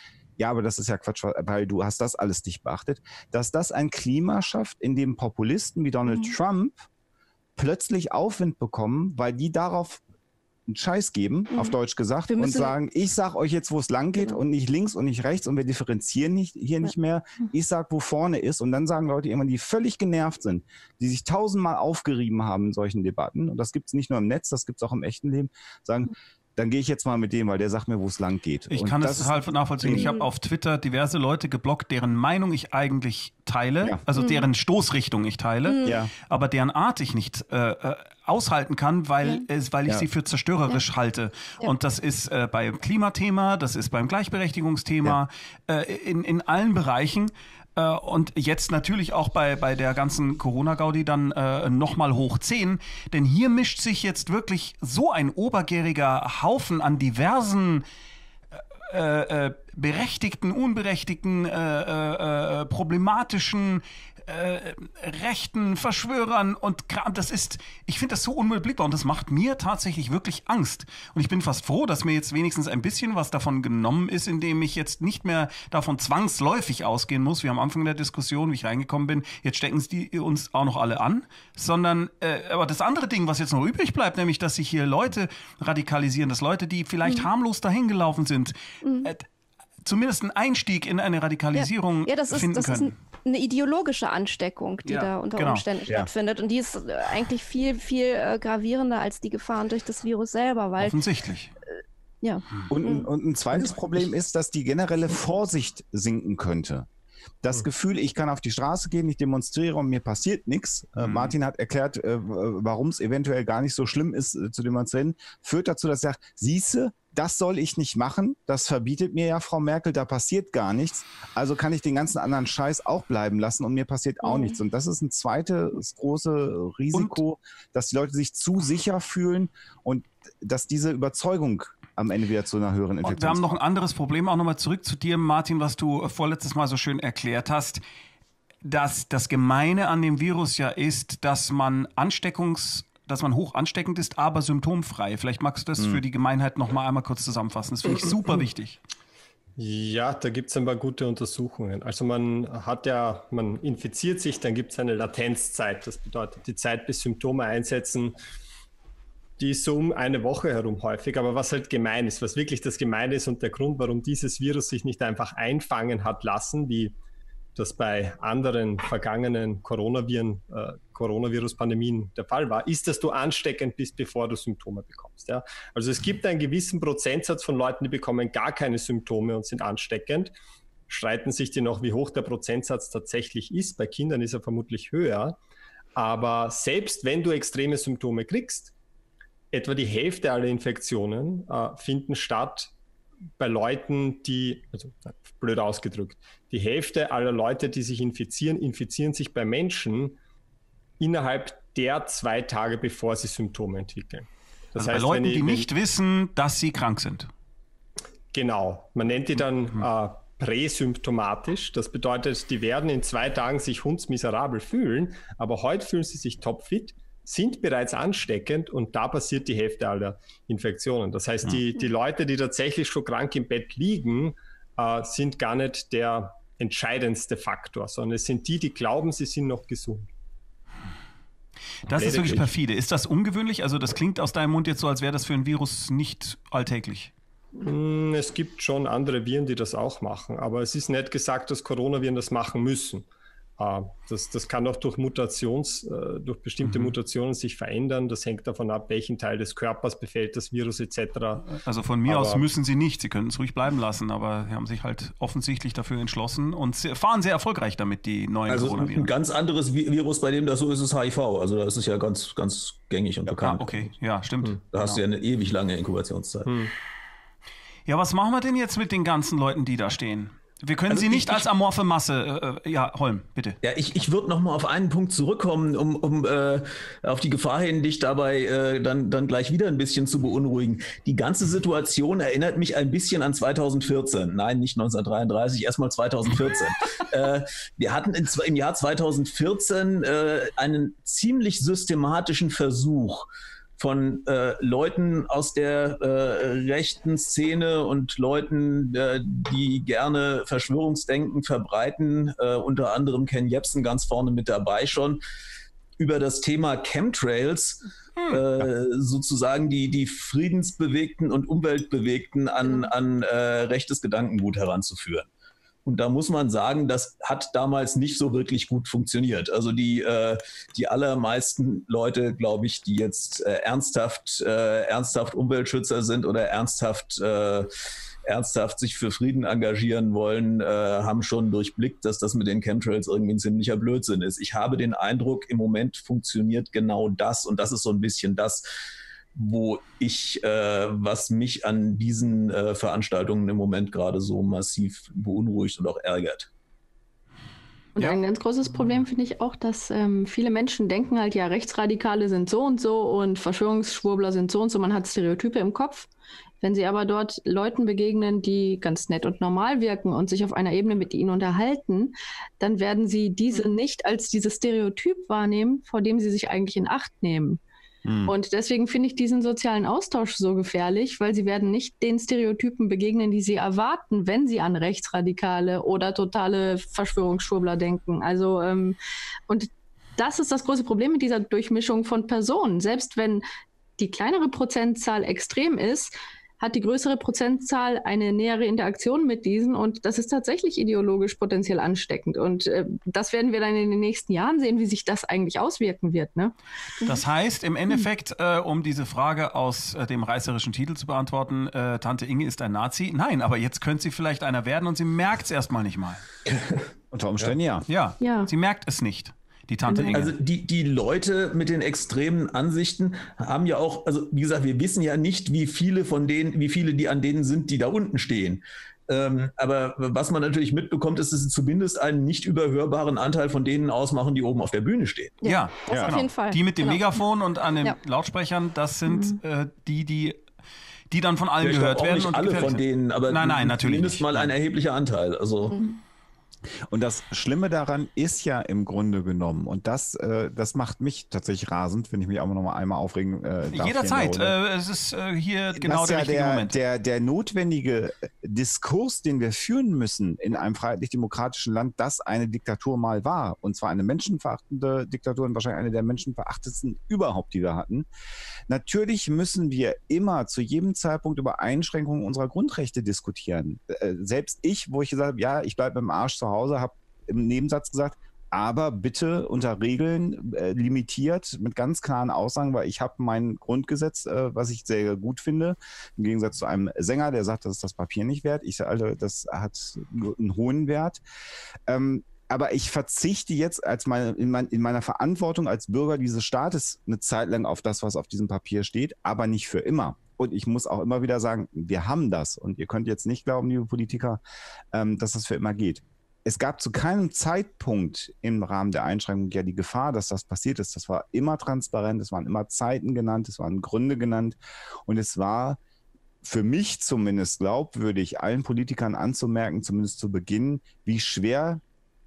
ja, aber das ist ja Quatsch, weil du hast das alles nicht beachtet, dass das ein Klima schafft, in dem Populisten wie Donald mhm. Trump plötzlich Aufwind bekommen, weil die darauf einen Scheiß geben, mhm. auf Deutsch gesagt, und sagen, ich sag euch jetzt, wo es lang geht genau. und nicht links und nicht rechts und wir differenzieren nicht, hier ja. nicht mehr. Mhm. Ich sag, wo vorne ist und dann sagen Leute immer, die völlig genervt sind, die sich tausendmal aufgerieben haben in solchen Debatten und das gibt es nicht nur im Netz, das gibt es auch im echten Leben, sagen, mhm dann gehe ich jetzt mal mit dem, weil der sagt mir, wo es lang geht. Ich und kann es halt nachvollziehen. Ich habe auf Twitter diverse Leute geblockt, deren Meinung ich eigentlich teile, ja. also mhm. deren Stoßrichtung ich teile, mhm. ja. aber deren Art ich nicht äh, äh aushalten kann, weil, ja. es, weil ich sie für zerstörerisch halte. Und das ist äh, beim Klimathema, das ist beim Gleichberechtigungsthema, äh, in, in allen Bereichen. Äh, und jetzt natürlich auch bei, bei der ganzen Corona-Gaudi dann äh, nochmal hoch 10. Denn hier mischt sich jetzt wirklich so ein obergäriger Haufen an diversen äh, äh, berechtigten, unberechtigten, äh, äh, äh problematischen äh, rechten Verschwörern und Kram. Das ist, ich finde das so unüberblickbar und das macht mir tatsächlich wirklich Angst. Und ich bin fast froh, dass mir jetzt wenigstens ein bisschen was davon genommen ist, indem ich jetzt nicht mehr davon zwangsläufig ausgehen muss, wie am Anfang der Diskussion, wie ich reingekommen bin, jetzt stecken sie uns auch noch alle an, sondern, äh, aber das andere Ding, was jetzt noch übrig bleibt, nämlich, dass sich hier Leute radikalisieren, dass Leute, die vielleicht mhm. harmlos dahingelaufen sind, mhm. äh, zumindest einen Einstieg in eine Radikalisierung ja, ja, das ist, finden das können. Ist ein eine ideologische Ansteckung, die ja, da unter genau. Umständen ja. stattfindet. Und die ist äh, eigentlich viel, viel äh, gravierender als die Gefahren durch das Virus selber, weil. Offensichtlich. Äh, ja. Und, mhm. und ein zweites Problem ist, dass die generelle Vorsicht sinken könnte. Das mhm. Gefühl, ich kann auf die Straße gehen, ich demonstriere und mir passiert nichts. Äh, mhm. Martin hat erklärt, äh, warum es eventuell gar nicht so schlimm ist äh, zu demonstrieren, führt dazu, dass er sagt, siehste, das soll ich nicht machen, das verbietet mir ja Frau Merkel, da passiert gar nichts. Also kann ich den ganzen anderen Scheiß auch bleiben lassen und mir passiert auch mhm. nichts. Und das ist ein zweites große Risiko, und? dass die Leute sich zu sicher fühlen und dass diese Überzeugung am Ende wieder zu einer höheren Infektion. Und wir haben noch ein anderes Problem, auch nochmal zurück zu dir, Martin, was du vorletztes Mal so schön erklärt hast dass das Gemeine an dem Virus ja ist, dass man Ansteckungs- dass man hoch ansteckend ist, aber symptomfrei. Vielleicht magst du das mhm. für die Gemeinheit noch mal einmal kurz zusammenfassen. Das finde ich super wichtig. Ja, da gibt es ein paar gute Untersuchungen. Also man hat ja, man infiziert sich, dann gibt es eine Latenzzeit. Das bedeutet, die Zeit, bis Symptome einsetzen, die ist so um eine Woche herum häufig. Aber was halt gemein ist, was wirklich das Gemeine ist und der Grund, warum dieses Virus sich nicht einfach einfangen hat lassen, wie das bei anderen vergangenen Coronaviren, äh, Coronavirus-Pandemien der Fall war, ist, dass du ansteckend bist, bevor du Symptome bekommst. Ja? Also es gibt einen gewissen Prozentsatz von Leuten, die bekommen gar keine Symptome und sind ansteckend. Streiten sich die noch, wie hoch der Prozentsatz tatsächlich ist. Bei Kindern ist er vermutlich höher. Aber selbst wenn du extreme Symptome kriegst, etwa die Hälfte aller Infektionen äh, finden statt bei Leuten, die, also blöd ausgedrückt, die Hälfte aller Leute, die sich infizieren, infizieren sich bei Menschen innerhalb der zwei Tage, bevor sie Symptome entwickeln. Das also heißt, bei Leuten, ich, die nicht wissen, dass sie krank sind. Genau. Man nennt die dann mhm. äh, präsymptomatisch. Das bedeutet, die werden in zwei Tagen sich hundsmiserabel fühlen, aber heute fühlen sie sich topfit sind bereits ansteckend und da passiert die Hälfte aller Infektionen. Das heißt, die, die Leute, die tatsächlich schon krank im Bett liegen, äh, sind gar nicht der entscheidendste Faktor, sondern es sind die, die glauben, sie sind noch gesund. Das ist wirklich perfide. Ist das ungewöhnlich? Also das klingt aus deinem Mund jetzt so, als wäre das für ein Virus nicht alltäglich. Hm, es gibt schon andere Viren, die das auch machen, aber es ist nicht gesagt, dass Coronaviren das machen müssen. Äh, das, das kann auch durch Mutations, äh, durch bestimmte mhm. Mutationen sich verändern. Das hängt davon ab, welchen Teil des Körpers befällt das Virus etc. Also von mir aber aus müssen sie nicht. Sie können es ruhig bleiben lassen, aber sie haben sich halt offensichtlich dafür entschlossen und fahren sehr erfolgreich damit, die neuen Also ein ganz anderes Virus, bei dem das so ist, ist HIV. Also das ist ja ganz, ganz gängig und ja, bekannt. Ah, okay, ja, stimmt. Hm. Da hast genau. du ja eine ewig lange Inkubationszeit. Hm. Ja, was machen wir denn jetzt mit den ganzen Leuten, die da stehen? Wir können also sie nicht ich, als amorphe Masse. Äh, äh, ja, Holm, bitte. Ja, ich, ich würde noch mal auf einen Punkt zurückkommen, um, um äh, auf die Gefahr hin, dich dabei äh, dann, dann gleich wieder ein bisschen zu beunruhigen. Die ganze Situation erinnert mich ein bisschen an 2014. Nein, nicht 1933, erstmal 2014. äh, wir hatten in, im Jahr 2014 äh, einen ziemlich systematischen Versuch, von äh, Leuten aus der äh, rechten Szene und Leuten, äh, die gerne Verschwörungsdenken verbreiten, äh, unter anderem Ken Jebsen ganz vorne mit dabei schon, über das Thema Chemtrails hm. äh, sozusagen die, die Friedensbewegten und Umweltbewegten an, an äh, rechtes Gedankengut heranzuführen. Und da muss man sagen, das hat damals nicht so wirklich gut funktioniert. Also die, äh, die allermeisten Leute, glaube ich, die jetzt äh, ernsthaft, äh, ernsthaft Umweltschützer sind oder ernsthaft äh, ernsthaft sich für Frieden engagieren wollen, äh, haben schon durchblickt, dass das mit den Chemtrails irgendwie ein ziemlicher Blödsinn ist. Ich habe den Eindruck, im Moment funktioniert genau das und das ist so ein bisschen das, wo ich, äh, was mich an diesen äh, Veranstaltungen im Moment gerade so massiv beunruhigt und auch ärgert. Und ja. ein ganz großes Problem finde ich auch, dass ähm, viele Menschen denken halt, ja, Rechtsradikale sind so und so und Verschwörungsschwurbler sind so und so. Man hat Stereotype im Kopf. Wenn sie aber dort Leuten begegnen, die ganz nett und normal wirken und sich auf einer Ebene mit ihnen unterhalten, dann werden sie diese nicht als dieses Stereotyp wahrnehmen, vor dem sie sich eigentlich in Acht nehmen. Mhm. Und deswegen finde ich diesen sozialen Austausch so gefährlich, weil sie werden nicht den Stereotypen begegnen, die sie erwarten, wenn sie an Rechtsradikale oder totale Verschwörungsschwurbler denken. Also, ähm, und das ist das große Problem mit dieser Durchmischung von Personen. Selbst wenn die kleinere Prozentzahl extrem ist, hat die größere Prozentzahl eine nähere Interaktion mit diesen und das ist tatsächlich ideologisch potenziell ansteckend. Und äh, das werden wir dann in den nächsten Jahren sehen, wie sich das eigentlich auswirken wird. Ne? Das heißt, im Endeffekt, äh, um diese Frage aus äh, dem reißerischen Titel zu beantworten, äh, Tante Inge ist ein Nazi. Nein, aber jetzt könnte sie vielleicht einer werden und sie merkt es erstmal nicht mal. Unter Umständen ja. ja. Ja, sie merkt es nicht die Tante Inge. Also die, die Leute mit den extremen Ansichten haben ja auch, also wie gesagt, wir wissen ja nicht, wie viele von denen, wie viele die an denen sind, die da unten stehen. Ähm, aber was man natürlich mitbekommt, ist, dass sie zumindest einen nicht überhörbaren Anteil von denen ausmachen, die oben auf der Bühne stehen. Ja, ja, das ja. auf genau. jeden Fall. Die mit dem genau. Megafon und an den ja. Lautsprechern, das sind mhm. äh, die, die die dann von allen ja, gehört werden. Nicht alle von denen, aber nein, nein, natürlich zumindest mal ein erheblicher Anteil. Also mhm. Und das Schlimme daran ist ja im Grunde genommen, und das, äh, das macht mich tatsächlich rasend, wenn ich mich auch noch mal einmal aufregen äh, darf. Jederzeit. Äh, es ist äh, hier genau der ja der, Moment. Der, der notwendige Diskurs, den wir führen müssen in einem freiheitlich-demokratischen Land, das eine Diktatur mal war, und zwar eine menschenverachtende Diktatur und wahrscheinlich eine der menschenverachtetsten überhaupt, die wir hatten. Natürlich müssen wir immer zu jedem Zeitpunkt über Einschränkungen unserer Grundrechte diskutieren. Äh, selbst ich, wo ich gesagt habe, ja, ich bleibe im Arsch zu Hause, habe im Nebensatz gesagt, aber bitte unter Regeln äh, limitiert mit ganz klaren Aussagen, weil ich habe mein Grundgesetz, äh, was ich sehr gut finde, im Gegensatz zu einem Sänger, der sagt, das ist das Papier nicht wert. Ich sage, also, das hat einen hohen Wert. Ähm, aber ich verzichte jetzt als meine, in, mein, in, meiner Verantwortung als Bürger dieses Staates eine Zeit lang auf das, was auf diesem Papier steht, aber nicht für immer. Und ich muss auch immer wieder sagen, wir haben das. Und ihr könnt jetzt nicht glauben, liebe Politiker, ähm, dass das für immer geht es gab zu keinem Zeitpunkt im Rahmen der Einschränkung ja die Gefahr, dass das passiert ist. Das war immer transparent, es waren immer Zeiten genannt, es waren Gründe genannt und es war für mich zumindest glaubwürdig, allen Politikern anzumerken, zumindest zu Beginn, wie schwer